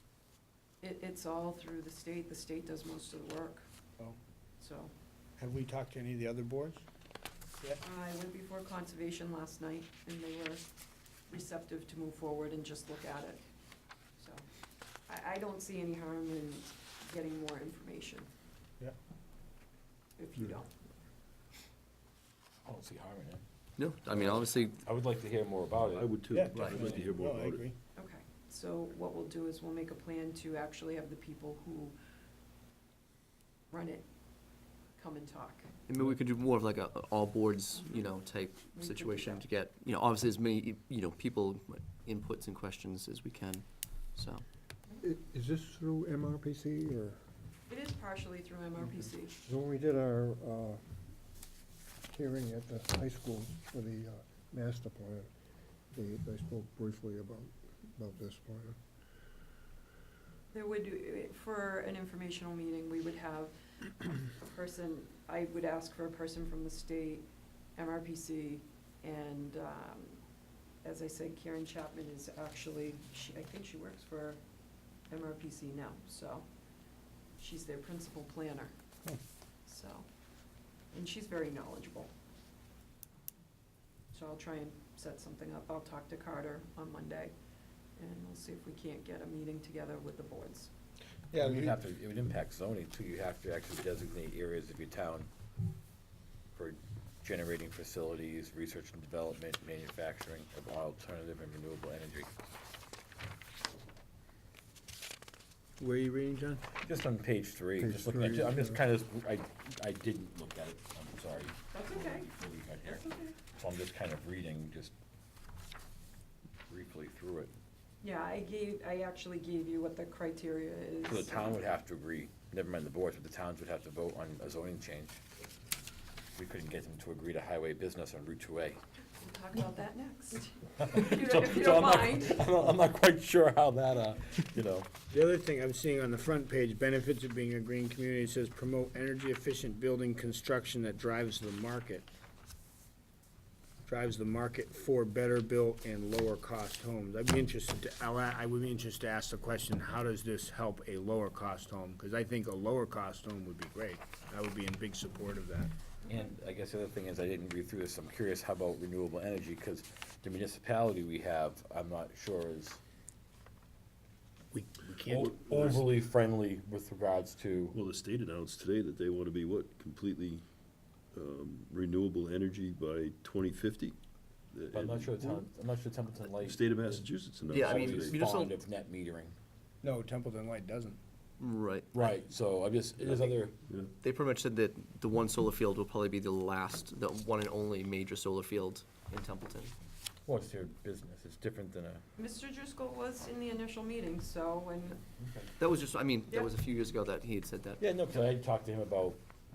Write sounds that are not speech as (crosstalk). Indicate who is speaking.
Speaker 1: It, it's all through the state, the state does most of the work,
Speaker 2: Oh,
Speaker 1: so.
Speaker 2: Have we talked to any of the other boards?
Speaker 1: I went before conservation last night, and they were receptive to move forward and just look at it, so. I, I don't see any harm in getting more information.
Speaker 2: Yeah.
Speaker 1: If you don't.
Speaker 3: I don't see harm in it.
Speaker 4: No, I mean, obviously,
Speaker 3: I would like to hear more about
Speaker 5: I
Speaker 3: it.
Speaker 5: would too.
Speaker 2: Yeah,
Speaker 5: I'd like to hear more
Speaker 2: No, I
Speaker 5: about it.
Speaker 2: agree.
Speaker 1: Okay, so what we'll do is we'll make a plan to actually have the people who run it come and talk.
Speaker 4: I mean, we could do more of like a, a all boards, you know, type
Speaker 1: We could do
Speaker 4: situation
Speaker 1: that.
Speaker 4: to get, you know, obviously as many, you know, people inputs and questions as we can, so.
Speaker 6: I- Is this through MRPC or,
Speaker 1: It is partially through MRPC.
Speaker 6: 'cause when we did our uh, hearing at the high school for the uh, master plan, they, they spoke briefly about, about this plan.
Speaker 1: There would, for an informational meeting, we would have a person, I would ask for a person from the state, MRPC, and, um, as I said, Karen Chapman is actually, she, I think she works for MRPC now, so she's their principal planner.
Speaker 2: Oh.
Speaker 1: So, and she's very knowledgeable. So I'll try and set something up. I'll talk to Carter on Monday, and we'll see if we can't get a meeting together with the boards.
Speaker 2: Yeah,
Speaker 3: You'd
Speaker 2: we-
Speaker 3: have to, it would impact zoning too, you have to actually designate areas of your town for generating facilities, research and development, manufacturing of alternative and renewable energy.
Speaker 5: Where are you reading, John?
Speaker 3: Just on page three,
Speaker 6: Page
Speaker 3: just looking, at-
Speaker 6: three,
Speaker 3: I'm just
Speaker 6: yeah.
Speaker 3: kind of, I, I didn't look at it, I'm sorry.
Speaker 1: That's okay.
Speaker 3: Before we got here.
Speaker 1: That's okay.
Speaker 3: So I'm just kind of reading, just briefly through it.
Speaker 1: Yeah, I gave, I actually gave you what the criteria is.
Speaker 3: So the town would have to agree, never mind the boards, but the towns would have to vote on a zoning change. We couldn't get them to agree to highway business on Route two A.
Speaker 1: We'll talk about that (laughs) next. (laughs) If you
Speaker 3: So-
Speaker 1: don't- if you
Speaker 3: so I'm
Speaker 1: don't
Speaker 3: not-
Speaker 1: mind.
Speaker 3: (laughs) I'm not, I'm not quite sure how that, uh, you know,
Speaker 2: The other thing I'm seeing on the front page, benefits of being a green community, it says promote energy efficient building construction that drives the market. Drives the market for better built and lower cost homes. I'd be interested to, I'll, a- I would be interested to ask the question, how does this help a lower cost home? Cause I think a lower cost home would be great. I would be in big support of that.
Speaker 3: and I guess the other thing is, I didn't read through this, I'm curious, how about renewable energy? Because the municipality we have, I'm not sure is
Speaker 2: We, we can't,
Speaker 3: o- overly friendly with regards to,
Speaker 5: Oh, Well, the state announced today that they want to be what, completely um, renewable energy by 2050?
Speaker 3: but I'm not sure the town, I'm not sure Templeton
Speaker 5: The
Speaker 3: Lake.
Speaker 5: state of Massachusetts announced
Speaker 4: Yeah, I
Speaker 3: always
Speaker 4: mean,
Speaker 3: is
Speaker 5: today.
Speaker 4: you just
Speaker 3: fond
Speaker 4: don't-
Speaker 3: of net metering.
Speaker 2: no, Templeton Light doesn't.
Speaker 4: Right.
Speaker 3: Right, so I'm just, there's other.
Speaker 5: Yeah.
Speaker 4: They pretty much said that the one solar field will probably be the last, the one and only major solar field in Templeton.
Speaker 3: Well, it's their business, it's different than a.
Speaker 1: Mr. Driscoll was in the initial meeting, so, and
Speaker 4: That was just, I mean,
Speaker 1: Yeah.
Speaker 4: that was a few years ago that he had said that.
Speaker 3: Yeah, no, 'cause I talked to him about,